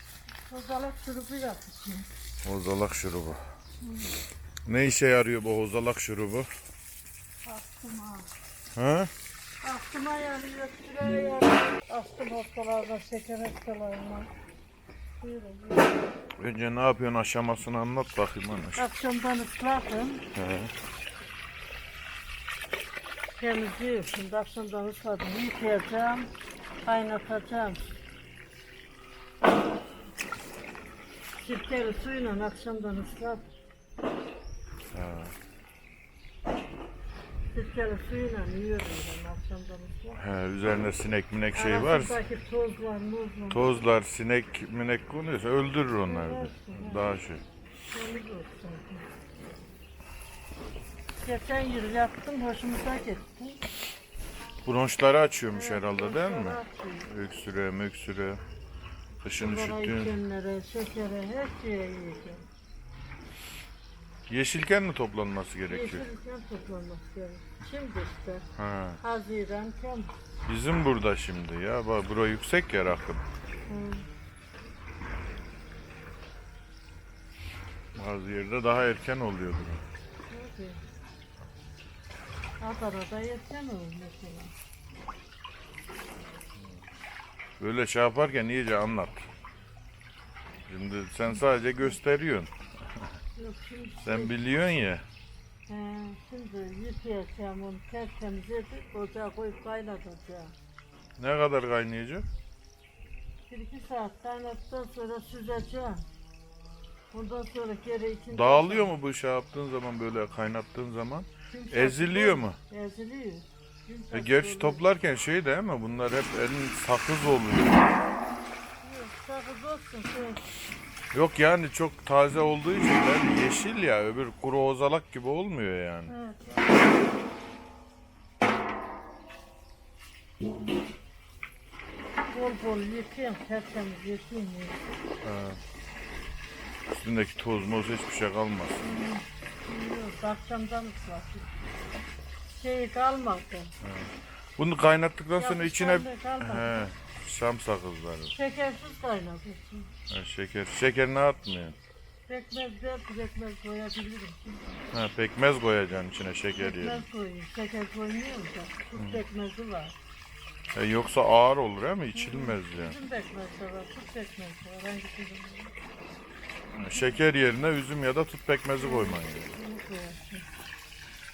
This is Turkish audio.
Kozalak şurubu yapacağım. Hozalak şurubu. Ne işe yarıyor bu hozalak şurubu? Astıma. Ha? Astıma yarıyor, süreye yarıyor. Astım hastalarına, şeker hastalarına. Buyurun, buyurun. Önce ne yapıyorsun aşamasını anlat bakayım ana. Akşamdan ıslattım. He. Temizliyor şimdi akşamdan ısladım. Yıkayacağım, kaynatacağım. Sirkeli suyla akşamdan ıslat. Sirkeli suyla yiyorum ben akşamdan ıslat. He, üzerinde sinek minek şey var. Arasındaki toz var, muz var. Tozlar, sinek, minek konuyorsa öldürür onları. da. Daha şey. Temiz olsun. Geçen yıl yaptım, hoşumuza gitti. Bronşları açıyormuş herhalde değil mi? Öksüre, möksüre. Kışın üşüttüğün. içenlere, şekere, her şeye yiyeceğim. Yeşilken mi toplanması gerekiyor? Yeşilken toplanmak gerekiyor. Şimdi işte, Ha. Haziran, Temmuz. Bizim burada şimdi ya. Bak bura yüksek yer akım. Hı. Bazı yerde daha erken oluyordu. Hadi. Adana'da erken olur mesela. Böyle şey yaparken iyice anlat. Şimdi sen sadece gösteriyorsun. Yok şimdi, Sen biliyorsun ya. he, şimdi yıkayacağım onu tertemiz edip ocağa koyup kaynatacağım. Ne kadar kaynayacak? Bir iki saat kaynattıktan sonra süzeceğim. Ondan sonra geri ikinci... Dağılıyor mu bu şey yaptığın zaman böyle kaynattığın zaman? Eziliyor mu? Eziliyor. E gerçi toplarken şey değil mi? Bunlar hep elin sakız oluyor. Yok, Sakız olsun şey. Yok yani çok taze olduğu için yani yeşil ya öbür kuru ozalak gibi olmuyor yani. Evet. Bol bol yıkayayım, tertemiz yıkayayım. Üstündeki toz moz hiçbir şey kalmasın. Yok, akşamdan ıslattım. Şey kalmadı. Bunu kaynattıktan sonra içine Yapışkanlı kalmadı. he, şam sakızları, Şekersiz kaynatırsın. he, şeker. Şekerini atmıyorsun. Pekmez ver, pekmez koyabilirim. Ha, pekmez koyacaksın içine şeker yerine. Pekmez koyayım. Şeker koymuyorum da. Tuz pekmezi var. E, yoksa ağır olur ama içilmez yani. Üzüm pekmezi de var, tuz pekmezi de var. Hangisini Şeker yerine üzüm ya da tut pekmezi koyman gerekiyor.